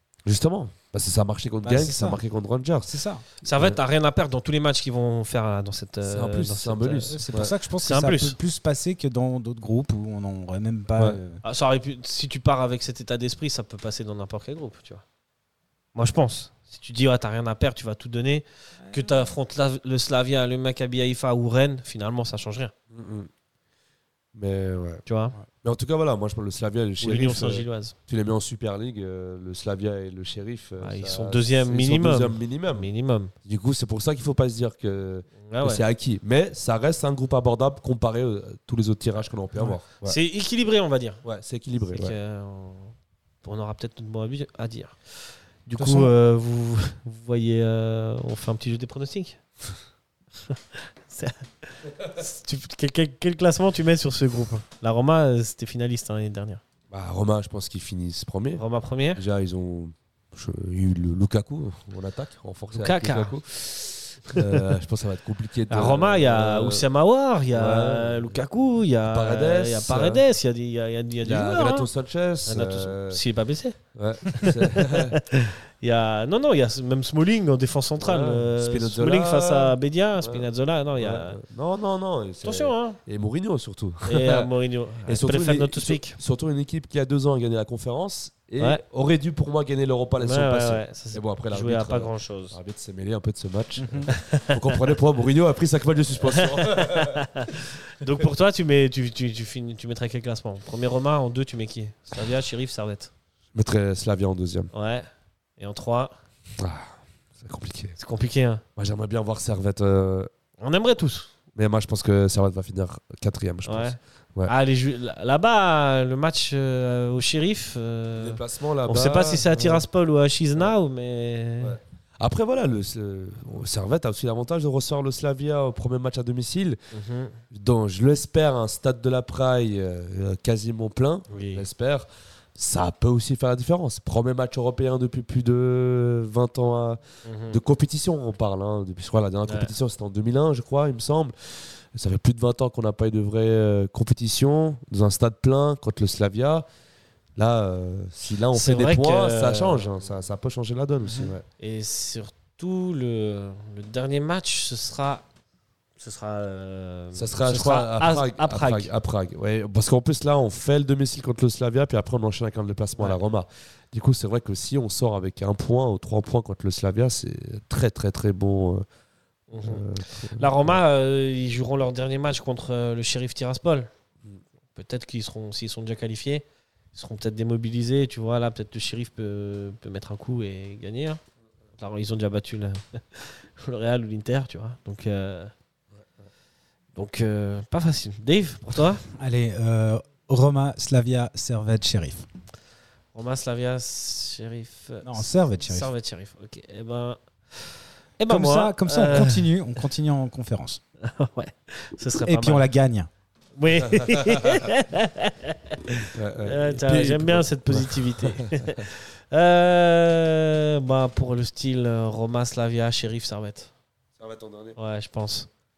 Justement. Parce que ça a marché contre Bah, Genk, c'est ça a ça. marché contre Rangers. c'est ça. Servette n'a rien à perdre dans tous les matchs qu'ils vont faire euh, dans cette. C'est euh, un plus, dans c'est un cette, bonus. euh, C'est pour Ouais. ça que je pense que C'est un ça plus. peut plus se passer que dans d'autres groupes où on n'aurait même pas. Ouais. euh, ah, ça aurait pu- Si tu pars avec cet état d'esprit, ça peut passer dans n'importe quel groupe, tu vois. Moi, je pense. Si tu dis, ah, t'as rien à perdre, tu vas tout donner, que tu affrontes le Slavia, le Maccabi Haïfa ou Rennes, finalement, ça change rien, Mm-mm. Mm, Mais ouais. tu vois. Mais en tout cas, voilà, moi je parle le Slavia et le Ou l'Union Sheriff. euh, Saint-Gilloise. tu les mets en Super League, euh, le Slavia et le Sheriff. euh, Ah, ils ça- sont deuxième ils sont minimum. deuxième minimum. Minimum. Du coup, c'est pour ça qu'il faut pas se dire que Ah que ouais. c'est acquis. Mais ça reste un groupe abordable comparé euh, à tous les autres tirages que l'on peut avoir. Ouais, C'est équilibré, on va dire. Ouais, c'est équilibré. C'est ouais. que, euh, on aura peut-être notre mot à bi- à dire. Du De coup, toute façon- euh, vous, vous voyez, euh, on fait un petit jeu des pronostics C'est- tu- quel, quel- quel classement tu mets sur ce groupe La Roma, euh, c'était finaliste hein, l'année dernière. Bah, Romain, je pense qu'ils finissent premier. Roma première. Déjà, ils ont je- eu le Lukaku en attaque, renforcé avec Lukaka. Lukaku. Euh, je pense que ça va être compliqué. De, À Roma, Ah, il y a euh, Oussama Aouar, il y a ouais. Lukaku, il y a Paredes, il y a Paredes, il y a des- il y a, il y a- il y a il des y a joueurs, Renato hein. Sanchez. Renato- euh, S'il n'est pas blessé. Ouais. C'est- Il y a... Non, non, il y a même Smalling en défense centrale. Ouais. euh, Spinazzola. Smalling face à Bedia, Spinazzola. Non, il y a... Ouais. Non, non, non. et c'est- Attention, hein. Et Mourinho surtout. Et à Mourinho. Euh, Et surtout, Préfère une- not to sur- speak. surtout une équipe qui, il y a deux ans, a gagné la conférence et Ouais. aurait dû pour moi gagner l'Europa la Ouais, saison ouais, passée. ouais, ça, c'est Et bon, après joué à l'arbitre. pas euh, grand chose. L'arbitre s'est mêlé un peu de ce match. Vous comprenez pourquoi Mourinho a pris 5 matchs de suspension. Donc pour toi, tu, mets, tu, tu, tu, finis- tu mettrais quel classement Premier Romain, en deux, tu mets qui Slavia, Sheriff, Servette. Je mettrais Slavia en deuxième. Ouais. Et en trois, C'est compliqué. c'est compliqué. Hein. Moi, j'aimerais bien voir Servette. euh, On aimerait tous. Mais moi, je pense que Servette va finir quatrième, je Ouais. pense. Ouais. Ah, les Ju- Là-bas, le match euh, au Sheriff, euh, Déplacement là on ne sait pas si c'est à Tiraspol ou à Chisinau, mais... Ouais. Après, voilà, le, ce- Servette a aussi l'avantage de recevoir le Slavia au premier match à domicile. Mhm. Donc, je l'espère, un stade de la Praille euh, quasiment plein. Oui. J'espère. Ça peut aussi faire la différence. Premier match européen depuis plus de 20 ans à- Mhm. de compétition, on parle. hein. Depuis, je crois, la dernière Ouais. compétition, c'était en 2001, je crois, il me semble. Ça fait plus de 20 ans qu'on n'a pas eu de vraie euh, compétition dans un stade plein contre le Slavia. Là, euh, si là on C'est fait des vrai points, que- euh, ça change. hein. Ça, ça peut changer la donne aussi. ouais. Et surtout, le, le dernier match, ce sera. Ce sera. euh, Ça sera, ce je crois, sera à, Prague. à Prague. à Prague, ouais. Parce qu'en plus, là, on fait le domicile contre le Slavia, puis après, on enchaîne avec un déplacement à la Ouais. Roma. Du coup, c'est vrai que si on sort avec un point ou trois points contre le Slavia, c'est très, très, très bon. euh, Mhm. euh, La Roma, euh, ils joueront leur dernier match contre euh, le shérif Tiraspol. Mm. Peut-être qu'ils seront, s'ils sont déjà qualifiés, ils seront peut-être démobilisés. Tu vois, là, peut-être le shérif peut, peut mettre un coup et gagner. hein. La- ils ont déjà battu le, le Real ou l'Inter, tu vois. Donc, euh, donc euh, pas facile. Dave, pour toi Allez, euh, Roma, Slavia, Servette, Sheriff. Roma, Slavia, shérif. euh, Non, Servette, Sheriff. Servette Sheriff. Ok. Et ben, et ben Comme, moi, ça, comme ça, euh, on continue, on continue en conférence. ouais, ce serait Et pas puis on mal. la gagne. Oui. ouais, ouais. Euh, tiens, Puis- J'aime bien cette positivité. Euh, bah, pour le style euh, Roma, Slavia, Sheriff, Servette. Ouais, je pense.